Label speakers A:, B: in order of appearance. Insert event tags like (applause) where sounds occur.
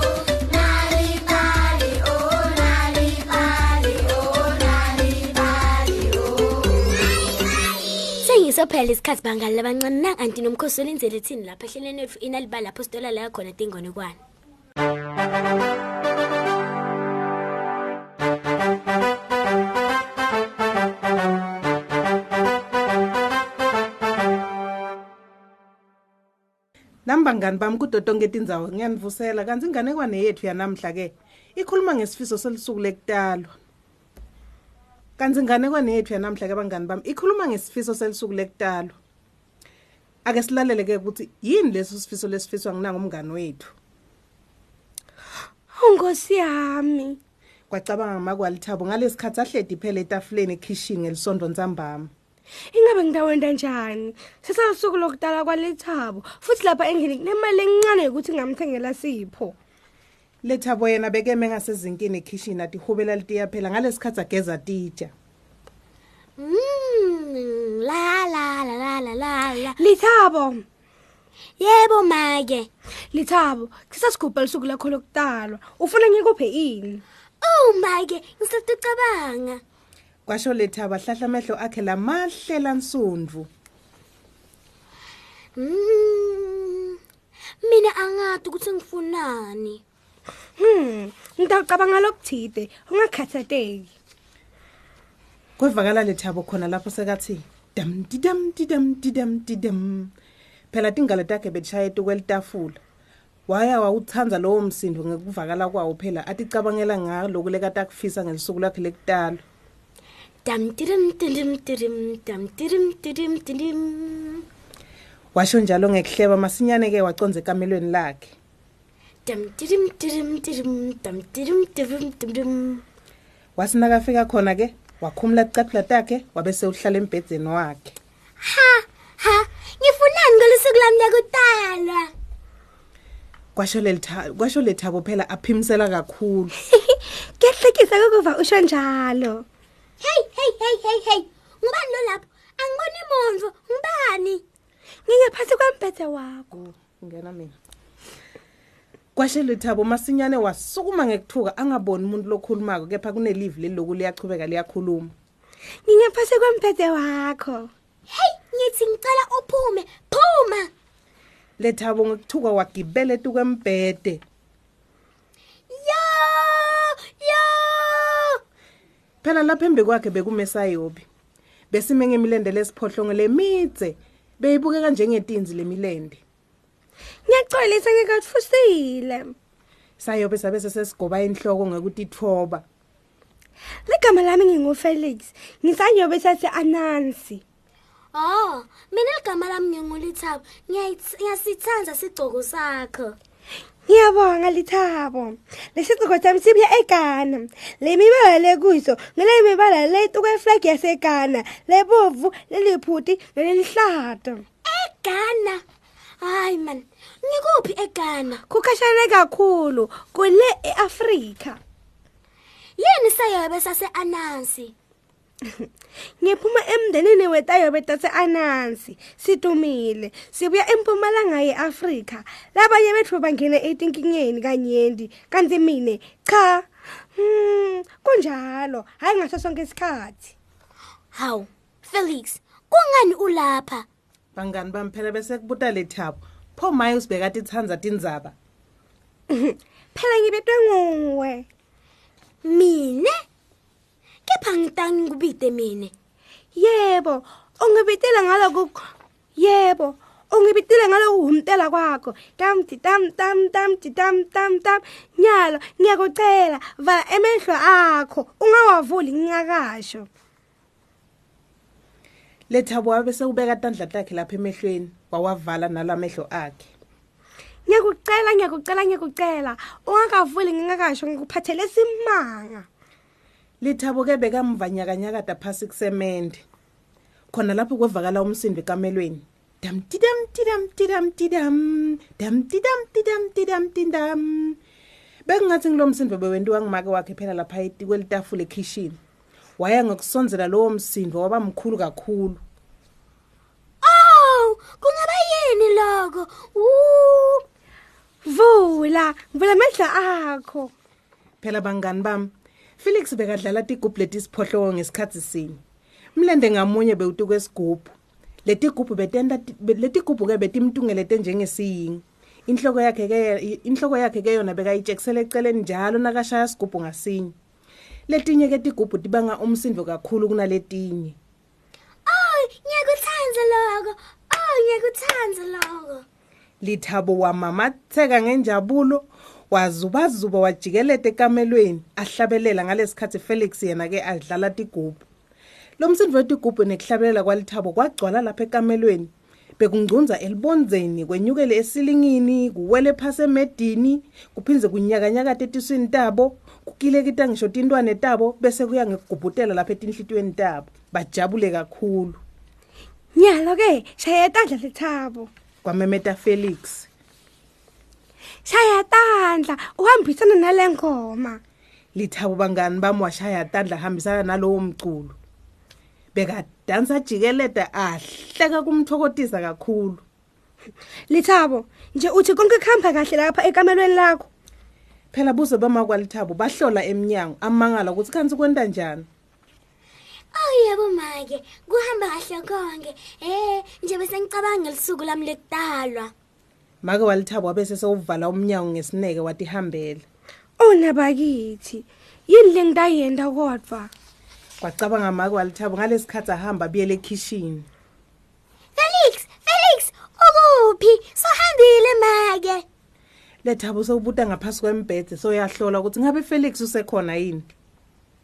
A: Sisophela isikhathi bangali labancane na anti nomkhosi olenzele thini lapha ehleleni lethu inaliba lapho sitola la khona tingonekwane.
B: Nambangani bami kudotonke tindzawo ngiyanivusela kanti inganekwane yethu yanamhla ke ikhuluma ngesifiso selisuku lekutalwa. Kanti inganekwane yethu yanamhla ke bangani bami ikhuluma ngesifiso selisuku lekutalwa. Ake silalele ke ukuthi yini leso sifiso lesifiswa nginanga umngani wethu.
C: Unkosi yami.
B: Kwacabanga makwalithabo ngalesikhathi ahledi phela etafuleni ekitchen ngelisondo ntsambama.
C: Ingabe ngidawenda njani? Sesasuku lokudala kwalethabo futhi lapha engini kunemali encane ukuthi ngamthengela sipho.
B: Lethabo yena bekeme ngasezinkini ekitchen athi hubela litiya phela ngalesikhathi ageza titsha.
A: Mm, la la la la la la la.
C: Lithabo,
A: Yebo make.
C: Lithabo, sisasigubha lisuku lakho lokudalwa. Ufuna ngikuphe ini?
A: Oh make, ngisacabanga.
B: Kwasho lethaba hlahla amehlo akhe lamahle lansundvu.
A: Mm. Mina angathi ukuthi ngifunani.
C: Hmm, ngidacabanga lokuthide, ungakhathateki.
B: Kwevakala lethabo khona lapho sekathi dam didam didam didam didam. Phela tingalo takhe betshaya etukwelitafula. Waya wawuthanza lowo msindo ngekuvakala kwawo phela aticabangela ngalo lekata kufisa ngelisuku lakhe lekutala.
A: Dam tirim tirim tirim dam tirim tirim tirim.
B: Washo njalo ngekuhleba masinyane ke waconze ekamelweni lakhe.
A: Dam tirim tirim tirim dam tirim tirim tirim.
B: Wasina kafika khona ke wakhumula ticathulo takhe wabese uhlala embhedzeni wakhe.
A: Ha ha, ngifunani ngolisuku lami lokutalwa.
B: Kwasho lethabo phela aphimisela kakhulu. (laughs)
C: Kuyahlekisa ukuva usho njalo.
A: Hey hey hey hey hey. Ngubani lo lapho? Angiboni imonvo. Ngubani?
C: Ngingephansi kwembethe wakho.
B: Ngena mina. Kwasho lethabo masinyane wasukuma ngekuthuka angaboni umuntu lokhulumako kepha kunelive leloku liyachubeka liyakhuluma.
C: Ngingephansi kwembethe wakho.
A: Hey, ngithi ngicela uphume. Phuma.
B: Lethabo ngekuthuka wagibela etukwembhede.
A: Yo! Yo!
B: Phela lapha embe kwakhe bekumesayobi. Besime ngemilende lesiphohlongo lemitse. Beyibukeka njengetinzi lemilende.
C: Ngiyaxolisa ngikatfusile.
B: Sayobe sabe sesigoba inhloko ngekutithoba.
C: Ligama lami nginguFelix. Ngisanyobe sathi Anansi.
A: Oh, mina igama lami ngingulithabo. Ngiyayits- Ngiyasithanda sigcoko sakho.
C: Ngiyabonga Lithabo. Lesigqoko sami sibuya eGhana. Le mibala lekuyiso ngale mibala letu kweflag yaseGhana. Lebovu, leliphuti, lelihlato.
A: eGhana. Hayi man, ngikuphi eGhana?
C: Kukhashane kakhulu kule eAfrika.
A: Yini sayobe sase Anansi? (laughs)
C: Ngiphuma emndenini wetayobe tase Anansi. Situmile. Sibuya empumalanga yeAfrika. Labanye bethu bangena etinkingeni kanyendi. Kanti mine cha. Hmm, kunjalo. Hayi ngaso sonke isikhathi.
A: Hawu, Felix, kungani ulapha?
B: Bangani bami phela bese kubuta lethabo. Pho maye usibeka titsanza tindzaba.
C: Phela ngibetwe nguwe.
A: Mine? Kepha ngitani ngikubite mine.
C: Yebo, ungibitile ngaloko. Yebo, ungibitile ngaloko umtela kwakho. Tam ti tam tam tam ti tam tam tam. Nyalo, ngiyakucela vala emehlo akho. Ungawavuli ngingakasho.
B: Lethabo wabe sekubeka tandla takhe lapha emehlweni wawavala nalamehlo akhe.
C: Ngiyakucela, ngiyakucela, ngiyakucela. Ungakavuli ngingakasho ngikuphathele simanga.
B: Lethabo ke bekamva nyakanyakada phasi kusemende. Khona lapho kwevakala umsindo ekamelweni. Dam tidam tidam tidam tidam dam tidam tidam tidam tidam. Bekungathi ngilomsindo bewentiwa ngimake wakhe phela lapha etikwelitafula ekitchen. Waya ngokusonzela lowo msindo waba mkhulu kakhulu.
A: Oh, kungaba yini lokho?
C: Vula, vula amehlo akho.
B: Phela bangani bami, Felix bekadlala tigubhu letisiphohlongo ngesikhathi sinye. Mlende ngamunye bewutuka esigubhu. letigubhu betenta be- letigubhu ke betimtungelete njengesiyingi inhloko yakhe ke inhloko yakhe ke yona bekayitshekisele eceleni njalo nakashaya isigubhu ngasinye letinye ke tigubhu tibanga umsindo kakhulu kunaletinye
A: Oh, ngiyakuthanza lokho. Oh, ngiyakuthanza lokho.
B: lithabo wamamatheka ngenjabulo wazubazuba wajikeleta ekamelweni ahlabelela ngalesikhathi Felix yena ke adlala tigubhu lo msindo wetigubhu nekuhlabelela kwalithabo kwagcwala lapha ekamelweni bekungcunza elibonzeni kwenyukele esilingini kuwele phasi emedini kuphindze kunyakanyakata etiswini tabo kukilekita ngisho tintwane tabo bese kuya ngekugubhutela lapha etinhlitweni tabo. Bajabule kakhulu.
C: Nyalo ke shaya tandla lethabo
B: kwamemeta Felix.
C: Shaya tandla uhambisana nale ngoma.
B: Lithabo bangani bami washaya tandla hambisana nalowo mculo. Bekadansa jikeleda ahleka kumthokotisa kakhulu.
C: Lithabo nje uthi konke kuhamba kahle lapha ekamelweni lakho?
B: Phela buze bamakwalithabo bahlola eminyango amangala ukuthi kanti kwenta njani
A: Oh yebo make, kuhamba kahle konke. Eh, nje bese ngicabanga lisuku lami lekudalwa.
B: make walithabo wabese sewuvala umnyango ngesineke watihambela
C: onabakithi yini lengidayenda kodwa
B: kwacabanga make walithabo ngalesikhathi ahamba buyele ekhishini
A: Felix, Felix, ukuphi? Sohambile make.
B: Lethabo sewubuta ngaphasi kwembhede soyahlola ukuthi ngabe Felix usekhona yini